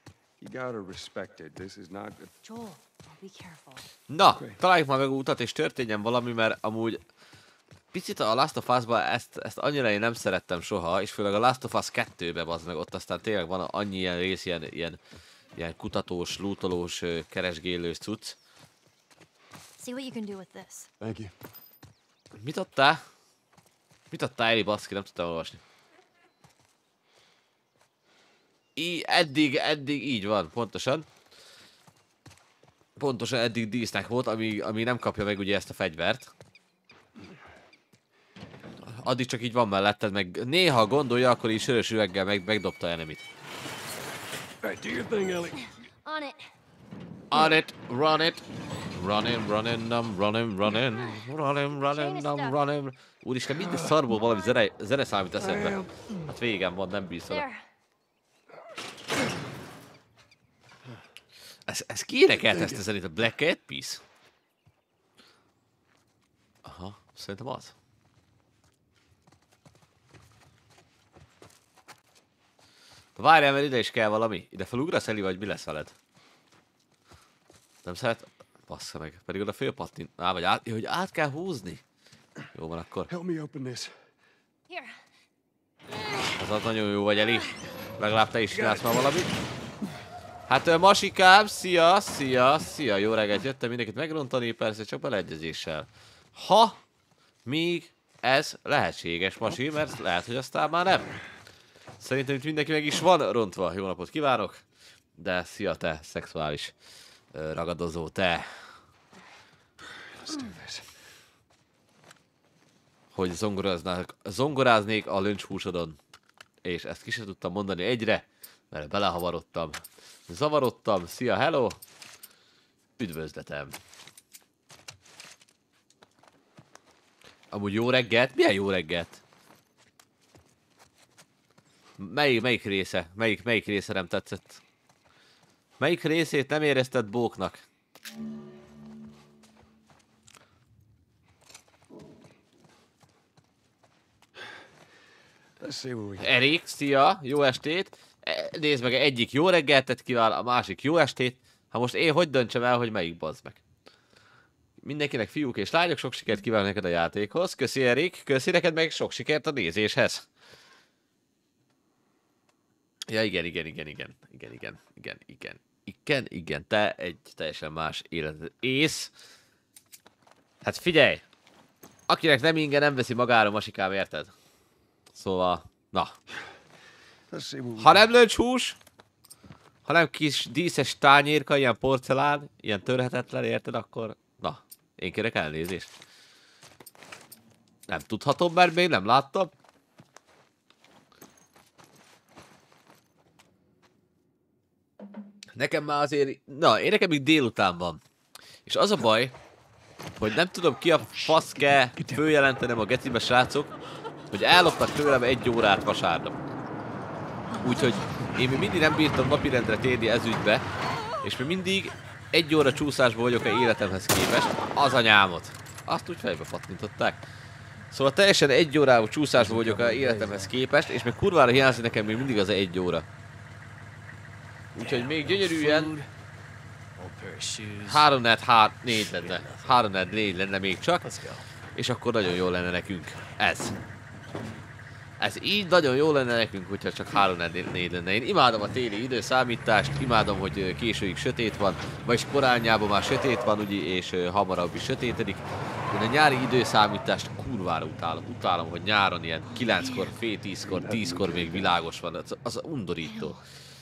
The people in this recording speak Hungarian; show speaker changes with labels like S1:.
S1: You gotta respect it. This is not.
S2: Joel, be careful.
S3: Na, találjuk már meg útat, és történjen valami, mert amúgy picit a Last of Us-ba ezt, ezt annyira én nem szerettem soha, és főleg a Last of Us 2-be az meg ott aztán tényleg van annyi ilyen rész, ilyen, ilyen, ilyen kutatós, lootolós, ö, keresgélős cucc.
S2: See what you can do with this.
S1: Thank you.
S3: Mit adtál? Mit adtál Eli, baszki? Nem tudtam olvasni. I, eddig, eddig így van, pontosan. Pontosan eddig dísznek volt, ami, ami nem kapja meg ugye ezt a fegyvert. Addig csak így van melletted, meg néha gondolja, akkor így sörös üveggel meg, megdobta enemit.
S1: Right, do your thing, Ellie.
S2: On it.
S3: On it, run it. Running, running, I'm running, running. Running, running, I'm running. Úristen, minden szarból valami zene, zene számít eszembe. Hát végem van, nem bízom. Ez, ez ki énekelt ezt a zenét? A Black Eyed Peas? Aha, szerintem az. Várjál, mert ide is kell valami. Ide felugrasz, Eli, vagy mi lesz veled? Nem szeret? Bassza meg. Pedig oda félpattint. Á, vagy át, hogy át kell húzni. Jó van akkor.
S1: Help me open this.
S2: Here.
S3: Ez az nagyon jó vagy, Eli. Legalább te is csinálsz már valamit. Hát Masikám, szia, szia, szia, jó reggelt, jöttem mindenkit megrontani, persze csak beleegyezéssel. Ha még ez lehetséges, Masi, mert lehet, hogy aztán már nem. Szerintem itt mindenki meg is van rontva. Jó napot kívánok! De szia te, szexuális ragadozó, te! Hogy zongoráznék, zongoráznék a löncshúsodon. És ezt ki sem tudtam mondani egyre, mert belehavarodtam. Zavarodtam, szia, hello! Üdvözletem! Amúgy jó reggelt? Milyen jó reggelt? Melyik, melyik része? Melyik, melyik része nem tetszett? Melyik részét nem érezted bóknak? Erik, szia, jó estét. E, Nézd meg, egyik jó reggeltet kíván, a másik jó estét. Ha most én hogy döntsem el, hogy melyik bazd meg? Mindenkinek fiúk és lányok, sok sikert kívánok neked a játékhoz. Köszi Erik, köszi neked meg sok sikert a nézéshez. Ja igen, igen, igen, igen, igen, igen, igen, igen, igen, igen, te egy teljesen más életet ész. Hát figyelj! Akinek nem inge, nem veszi magára masikám, érted? Szóval, na, ha nem löncshús, ha nem kis díszes tányérka, ilyen porcelán, ilyen törhetetlen, érted, akkor na, én kérek elnézést. Nem tudhatom, mert még nem láttam. Nekem már azért, na, én nekem még délután van. És az a baj, hogy nem tudom ki a fasz kell följelentenem a gecibe srácok, hogy elloptak tőlem egy órát vasárnap. Úgyhogy én még mindig nem bírtam napirendre térni ez ügybe, és még mindig egy óra csúszásban vagyok a életemhez képest. Az anyámot. Azt úgy fejbe pattintották. Szóval teljesen egy órával csúszásban vagyok a életemhez képest, és még kurvára hiányzik nekem még mindig az egy óra. Úgyhogy még gyönyörűen
S4: Old pair of shoes.
S3: három net hár, négy lenne. Három net négy lenne még csak. És akkor nagyon jó lenne nekünk. Ez. Ez így nagyon jó lenne nekünk, hogyha csak 3 4 lenne. Én imádom a téli időszámítást, imádom, hogy későig sötét van, vagyis korányában már sötét van, ugye, és hamarabb is sötétedik. Én a nyári időszámítást kurvára utálom. Utálom, hogy nyáron ilyen 9-kor, fél 10-kor, 10-kor még világos van. Az, az undorító.